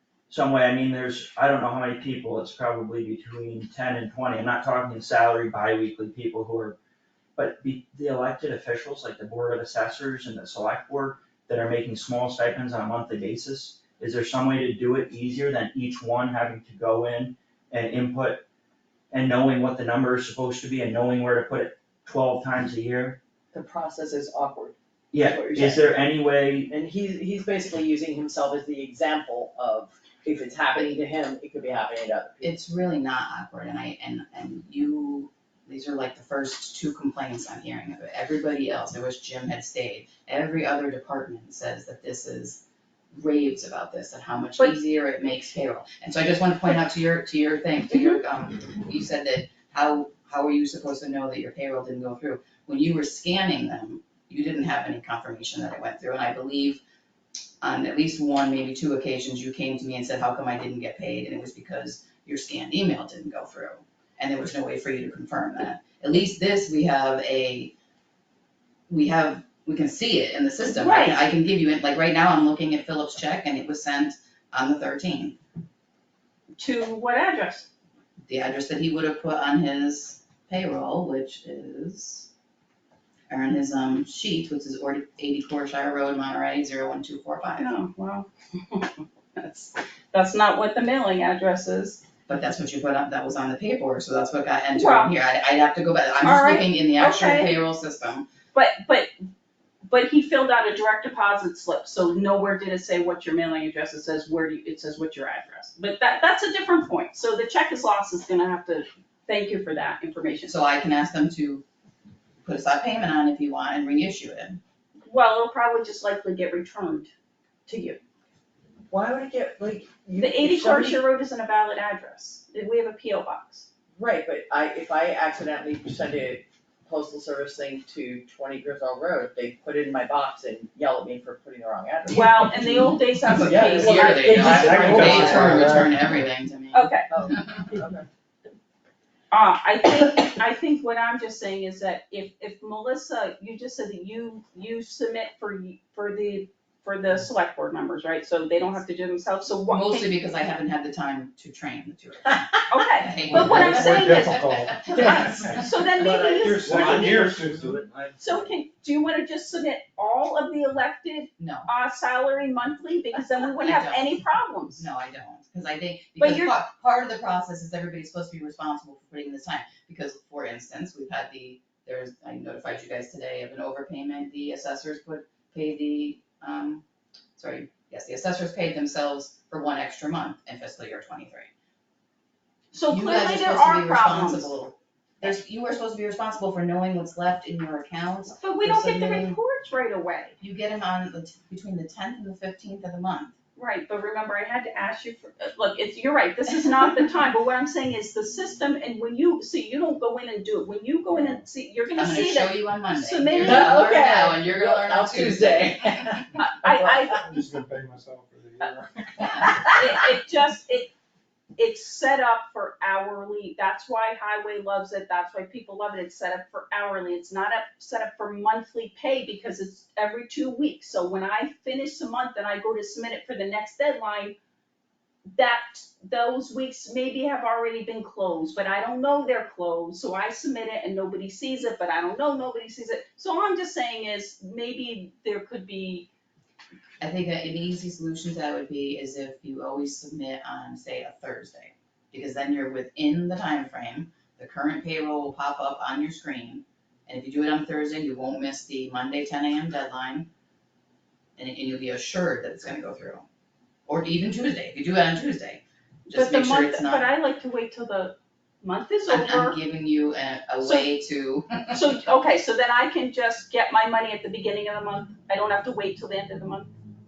some way, I mean, there's, I don't know how many people, it's probably between ten and twenty, I'm not talking salary bi-weekly people who are, but be, the elected officials, like the board of assessors and the select board, that are making small stipends on a monthly basis, is there some way to do it easier than each one having to go in and input and knowing what the number is supposed to be and knowing where to put it twelve times a year? the process is awkward. Yeah, what you're is there any way, And he's, he's basically using himself as the example of if it's happening to him, it could be happening to other people. it's really not awkward, and I, and, and you, these are like the first two complaints I'm hearing of it. Everybody else, I wish Jim had stayed, every other department says that this is raves about this and how much But- easier it makes payroll. And so I just wanna point out to your, to your thing, to your, um, you said that how, how were you supposed to know that your payroll didn't go through? When you were scanning them, you didn't have any confirmation that it went through, and I believe on at least one, maybe two occasions, you came to me and said, how come I didn't get paid? And it was because your scanned email didn't go through, and there was no way for you to confirm that. At least this, we have a, we have, we can see it in the system. I can- I can give you it, like, right now, I'm looking at Philip's check, and it was sent on the thirteenth. To what address? The address that he would have put on his payroll, which is, or on his, um, sheet, which is ordi- eighty-four Shire Road, Monterey, zero one two four five. Oh, wow. That's, that's not what the mailing address is. But that's what you put up, that was on the paperwork, so that's what got entered Well- in here, I, I'd have to go back, I'm All just right, looking in the actual okay. payroll system. But, but, but he filled out a direct deposit slip, so nowhere did it say what your mailing address, it says where do you, it says what your address. But that, that's a different point, so the check is lost is gonna have to, thank you for that information. So I can ask them to put a stop payment on if you want and reissue it. Well, it'll probably just likely get returned to you. Why would it get, like, you, The eighty if somebody- Shore Road isn't a valid address, we have a PO box. Right, but I, if I accidentally send a postal service thing to twenty Griswold Road, they put it in my box and yell at me for putting the wrong address. Well, in the old days, that's the Yeah, case. well, Here I- they it go. just- They I go by turn, that. return everything to me. Okay, Oh, Okay. Uh, I think, I think what I'm just saying is that if, if Melissa, you just said that you, you submit for, y- for the, for the select board members, right? So they don't have to do themselves, so what? Mostly because I haven't had the time to train the two of Okay, them. but what I'm saying is- Yes. so then But I maybe you, hear so second you- year. so can, do you wanna just submit all of the elected, No, uh, salary monthly? Because then we wouldn't have any problems. no, I don't, because I think, But because you're- part, part of the process is everybody's supposed to be responsible for putting in this time. Because for instance, we've had the, there's, I notified you guys today of an overpayment, the assessors put, pay the, um, sorry, yes, the assessors paid themselves for one extra month in fiscal year twenty-three. So You guys clearly there supposed to are be problems, responsible. There's, you are supposed to be responsible for knowing what's left in your accounts. but we We're don't get the submitting- reports right away. You get them on the, t- between the tenth and the fifteenth of the month. Right, but remember, I had to ask you for, uh, look, it's, you're right, this is not the time, but what I'm saying is the system, and when you, see, you don't go in and do it, when you go in and see, you're I'm gonna gonna see show that. you on Monday. So You're maybe- gonna learn Okay. now and you're gonna learn on On Tuesday. I, I, I'm just gonna pay myself for the uh, year. it, it just, it, it's set up for hourly, that's why highway loves it, that's why people love it, it's set up for hourly, it's not up, set up for monthly pay, because it's every two weeks, so when I finish the month and I go to submit it for the next deadline, that, those weeks maybe have already been closed, but I don't know they're closed, so I submit it and nobody sees it, but I don't know, nobody sees it, so all I'm just saying is, maybe there could be, I think that an easy solution to that would be is if you always submit on, say, a Thursday. Because then you're within the time frame. the current payroll will pop up on your screen. And if you do it on Thursday, you won't miss the Monday ten AM deadline. And and you'll be assured that it's gonna go through. Or even Tuesday, if you do it on Tuesday, but just the make sure month, it's but not. I like to wait till the month is over. I'm, I'm giving you a, a So- way to. So, okay, so then I can just get my money at the beginning of the month, I don't have to wait till the end of the month?